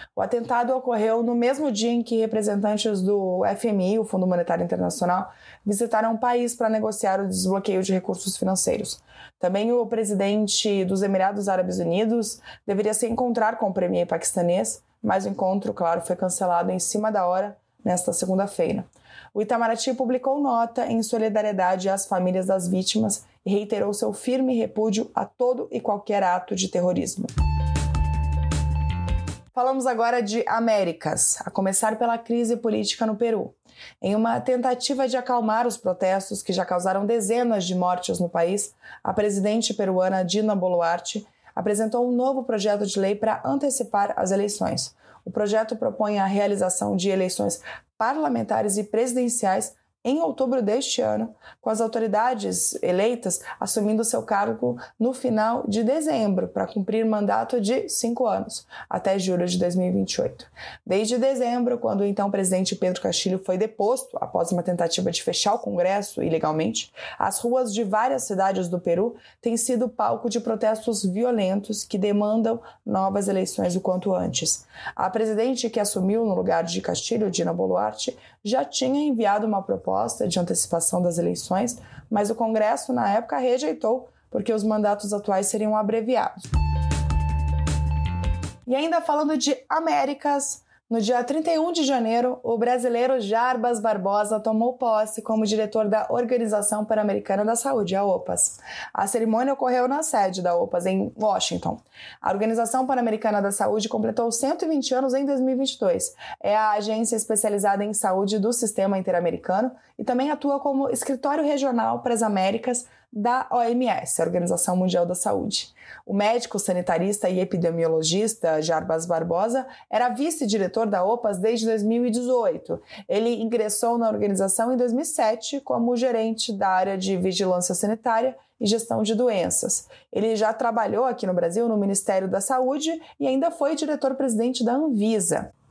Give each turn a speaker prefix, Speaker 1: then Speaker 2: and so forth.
Speaker 1: O atentado ocorreu no mesmo dia em que representantes do FMI, o Fundo Monetário Internacional, visitaram o país para negociar o desbloqueio de recursos financeiros. Também o presidente dos Emirados Árabes Unidos deveria se encontrar com o premier paquistanês, mas o encontro, claro, foi cancelado em cima da hora nesta segunda-feira. O Itamaraty publicou nota em solidariedade às famílias das vítimas e reiterou seu firme repúdio a todo e qualquer ato de terrorismo. Falamos agora de Américas, a começar pela crise política no Peru. Em uma tentativa de acalmar os protestos que já causaram dezenas de mortes no país, a presidente peruana Dina Boluarte apresentou um novo projeto de lei para antecipar as eleições. O projeto propõe a realização de eleições parlamentares e presidenciais em outubro deste ano, com as autoridades eleitas assumindo seu cargo no final de dezembro, para cumprir mandato de cinco anos, até julho de 2028. Desde dezembro, quando o então presidente Pedro Castilho foi deposto após uma tentativa de fechar o Congresso ilegalmente, as ruas de várias cidades do Peru têm sido palco de protestos violentos que demandam novas eleições o quanto antes. A presidente que assumiu no lugar de Castilho, Dina Boluarte, já tinha enviado uma proposta de antecipação das eleições, mas o Congresso, na época, rejeitou porque os mandatos atuais seriam abreviados. E ainda falando de Américas, no dia 31 de janeiro, o brasileiro Jarbas Barbosa tomou posse como diretor da Organização Pan-Americana da Saúde, a OPAS. A cerimônia ocorreu na sede da OPAS, em Washington. A Organização Pan-Americana da Saúde completou 120 anos em 2022. É a agência especializada em saúde do sistema interamericano e também atua como escritório regional para as Américas da OMS, a Organização Mundial da Saúde. O médico sanitarista e epidemiologista Jarbas Barbosa era vice-diretor da OPAS desde 2018. Ele ingressou na organização em 2007 como gerente da área de vigilância sanitária e gestão de doenças. Ele já trabalhou aqui no Brasil no Ministério da Saúde e ainda foi diretor-presidente da Anvisa.